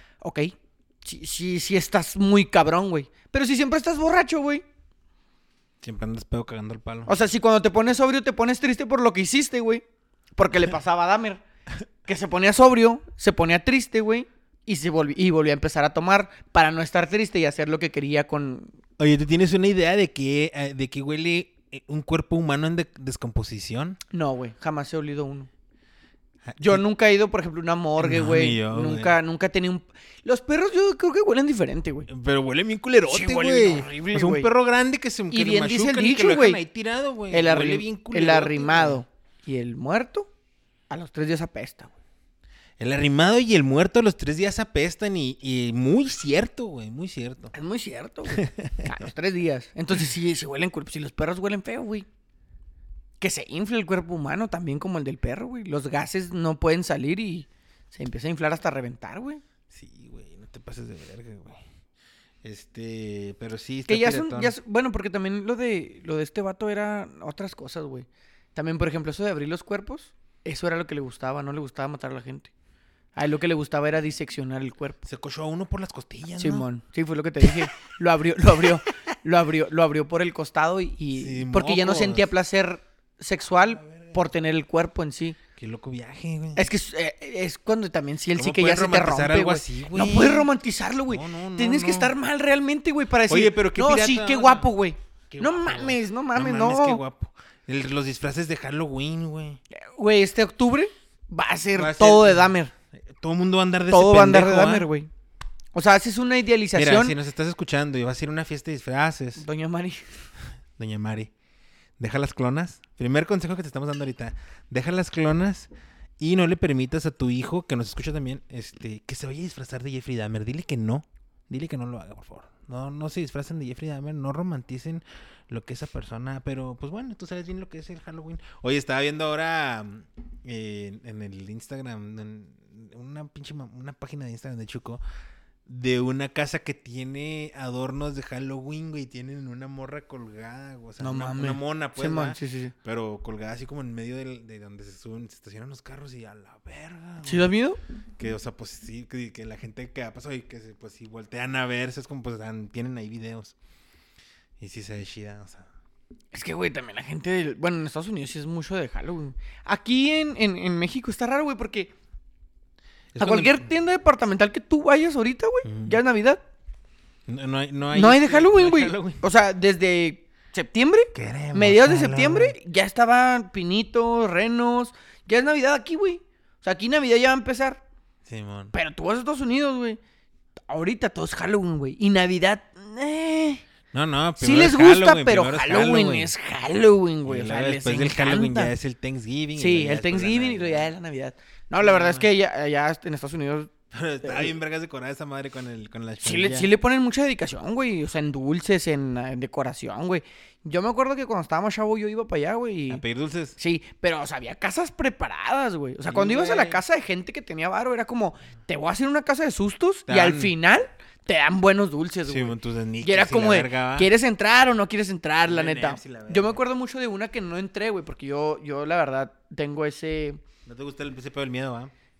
ok, sí, sí, sí estás muy cabrón, güey. Pero si siempre estás borracho, güey. Siempre andas pedo cagando el palo. O sea, si cuando te pones sobrio te pones triste por lo que hiciste, güey. Porque le pasaba a Dahmer. Que se ponía sobrio, se ponía triste, güey. Y, se volvi- y volvió a empezar a tomar para no estar triste y hacer lo que quería con... Oye, ¿tú tienes una idea de qué, eh, de qué huele eh, un cuerpo humano en de- descomposición? No, güey, jamás he olido uno. Yo Ah, Y- nunca he ido, por ejemplo, a una morgue, No, ni güey. yo, güey. nunca, nunca he tenido un... Los perros yo creo que huelen diferente, güey. Pero huele bien culerote, Sí, huele güey. bien horrible, o sea, un güey. perro grande que se que Y bien lo dice el machucan y que dicho, lo dejan güey. ahí tirado, güey. El, arri- Huele bien el culerote, arrimado y el muerto a los tres días apesta, güey. güey. El arrimado y el muerto los tres días apestan y, y muy cierto, güey, muy cierto. Es muy cierto, güey. a los tres días. Entonces sí, se huelen cuerpos. Si los perros huelen feo, güey. Que se infle el cuerpo humano también como el del perro, güey. Los gases no pueden salir y se empieza a inflar hasta reventar, güey. Sí, güey, no te pases de verga, güey. Este, pero sí. está Que ya son, piratón. ya son- bueno, porque también lo de lo de este vato era otras cosas, güey. También, por ejemplo, eso de abrir los cuerpos, eso era lo que le gustaba, no le gustaba matar a la gente. A él lo que le gustaba era diseccionar el cuerpo. Se cochó a uno por las costillas, ¿no? Simón, sí, fue lo que te dije. Lo abrió, lo abrió, lo abrió, lo abrió por el costado y, y- Sí, porque ya no mocos. sentía placer sexual por tener el cuerpo en sí. Qué loco viaje, güey. Es que es, eh, es cuando también sí el ¿Cómo sí que ya puedes se te romantizar rompe, algo güey. así, No güey? puedes romantizarlo, güey. No, no, no, Tienes que no. estar mal realmente, güey, para decir, Oye, pero qué no, pirata, sí, qué ¿no? guapo, güey. Qué No guapo, güey. mames, no mames, no. mames, qué guapo. El- los disfraces de Halloween, güey. Güey, este octubre va a ser Va a ser- todo de Dahmer. Eh, Todo el mundo va a andar de Todo ese va a andar de pendejo, ¿ah? Dahmer, güey. O sea, haces una Mira, idealización, si nos estás escuchando y vas a ir a una fiesta de disfraces, doña Mari. doña Mari, deja las clonas. Primer consejo que te estamos dando ahorita, deja las clonas y no le permitas a tu hijo, que nos escucha también, este, que se vaya a disfrazar de Jeffrey Dahmer. Dile que no, dile que no lo haga, por favor. No, no se disfracen de Jeffrey Dahmer, no romanticen lo que esa persona, pero pues bueno, tú sabes bien lo que es el Halloween. Oye, estaba viendo ahora mm, eh, en el Instagram, en una pinche mam- una página de Instagram de Chuco, de una casa que tiene adornos de Halloween, güey, y tienen una morra colgada, güey, o sea, No una, mames. una mona, pues, Simón, ¿va? sí, sí, sí. pero colgada así como en medio del- de donde se suben, se estacionan los carros y a la verga, ¿Sí güey. da miedo? Que, o sea, pues sí, que, que la gente que ha pasado y que se, pues sí voltean a ver, es como, pues, dan- tienen ahí videos. Y sí se ve chida, o sea. Es que, güey, también la gente del... Bueno, en Estados Unidos sí es mucho de Halloween. Aquí en, en- en México está raro, güey, porque Es a cuando- cualquier tienda departamental que tú vayas ahorita, güey, Ujú. ya es Navidad. No, no hay, no hay, No hay de este, no Halloween, hay güey. Halloween. O sea, desde septiembre, Queremos mediados de Halloween. septiembre, ya estaban pinitos, renos. Ya es Navidad aquí, güey. O sea, aquí Navidad ya va a empezar. Simón. Pero tú vas a Estados Unidos, güey. Ahorita todo es Halloween, güey. Y Navidad... Eh. No, no, Sí primero les es gusta, Halloween, pero primero Halloween, es Halloween, güey. Y O luego sea, les después del Halloween encanta. ya es el Thanksgiving. y luego Sí, ya el después la Thanksgiving y luego ya Navidad. es la Navidad. No, la verdad es que allá, allá en Estados Unidos Pero está bien vergas decorada esa madre con, el, con la sí le, chimenea. sí le ponen mucha dedicación, güey. O sea, en dulces, en, eh, en decoración, güey. Yo me acuerdo que cuando estábamos chavo yo iba para allá, güey. y- A pedir dulces. Sí, pero o sea, había casas preparadas, güey. O sea, Sí, cuando ibas a la güey. casa de gente que tenía varo, era como, te voy a hacer una casa de sustos Te y al dan- final te dan buenos dulces, Sí, güey. con tus Y era sneakers como la de, verga, ¿va? ¿quieres entrar o no quieres entrar, la Un neta? M&M's y la Yo verga. me acuerdo mucho de una que no entré, güey, porque yo, yo la verdad, tengo ese... ¿No te gusta el ese pedo del miedo, ¿ah? va?